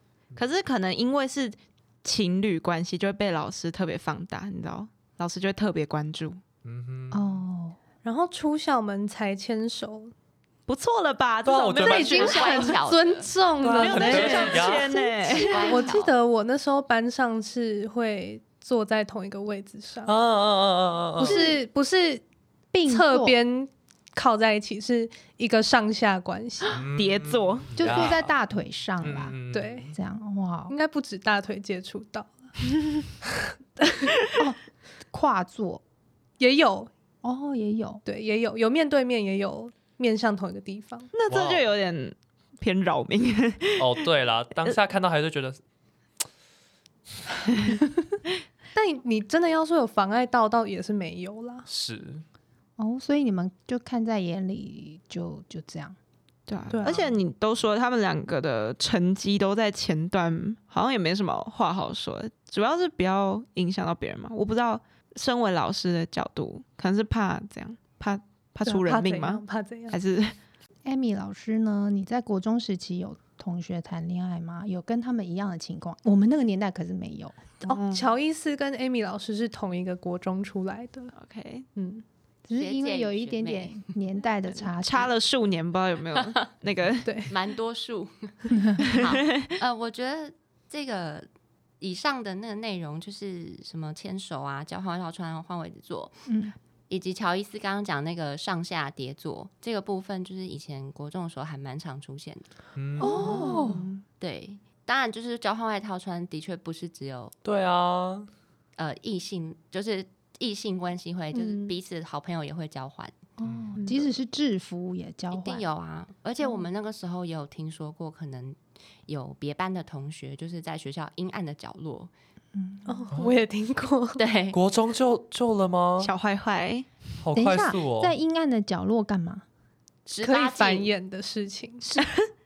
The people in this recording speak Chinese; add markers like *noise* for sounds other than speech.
可是可能因为是情侣关系，就会被老师特别放大，你知道，老师就会特别关注。嗯哼，哦，然后出校门才牵手，不错了吧？对啊种我觉没得有蛮在学校乖巧的尊重对啊了，没有在学校欸对啊签呢、乖巧我记得我那时候班上是会坐在同一个位置上，哦啊啊啊啊啊啊不！是不是哦并侧坐边靠在一起，是一个上下关 *gasps* 系，嗯叠坐就坐在，大呀腿上啦，嗯对，这样哇，应该不止大腿接触到，跨坐也有哦也有，对也有有面对面，也有面向同一个地方。那这就有点偏扰民。哦，对啦，当下看到还是觉得但你你真的要说有妨碍到，倒也是没有啦。是哦，所以你们就看在眼里，就就这样。对啊对啊而且你都说他们两个的成绩都在前段，好像也没什么话好说，主要是不要影响到别人嘛。我不知道，身为老师的角度，可能是怕这样，怕怕对啊出人命怎吗样？怕怎样还？是 Amy 老师呢？你在国中时期有同学谈恋爱吗？有跟他们一样的情况？我们那个年代可是没有。哦，乔伊斯跟 Amy 老师是同一个国中出来的， OK 嗯，只是因学姐为与有一学点妹点 *laughs* 年代的差距差了数年，不知道有没有那个 *laughs* 蛮多数。 *laughs* 好，呃，我觉得这个以上的那个内容就是什么牵手啊、交换外套穿、换位置坐，嗯，以及乔伊斯刚刚讲那个上下叠坐这个部分，就是以前国中的时候还蛮常出现的。嗯，哦，对，当然就是交换外套穿的确不是只有对啊，呃异性，就是异性关系会，就是嗯彼此好朋友也会交换，哦嗯即使是制服也交一换定，有啊。而且我们那个时候也有听说过，可能有别班的同学就是在学校阴暗的角落。嗯哦，我也听过，对，国中就就了吗？小坏坏，好等一快下速哦！在阴暗的角落干嘛？十可以八繁禁，衍的事情，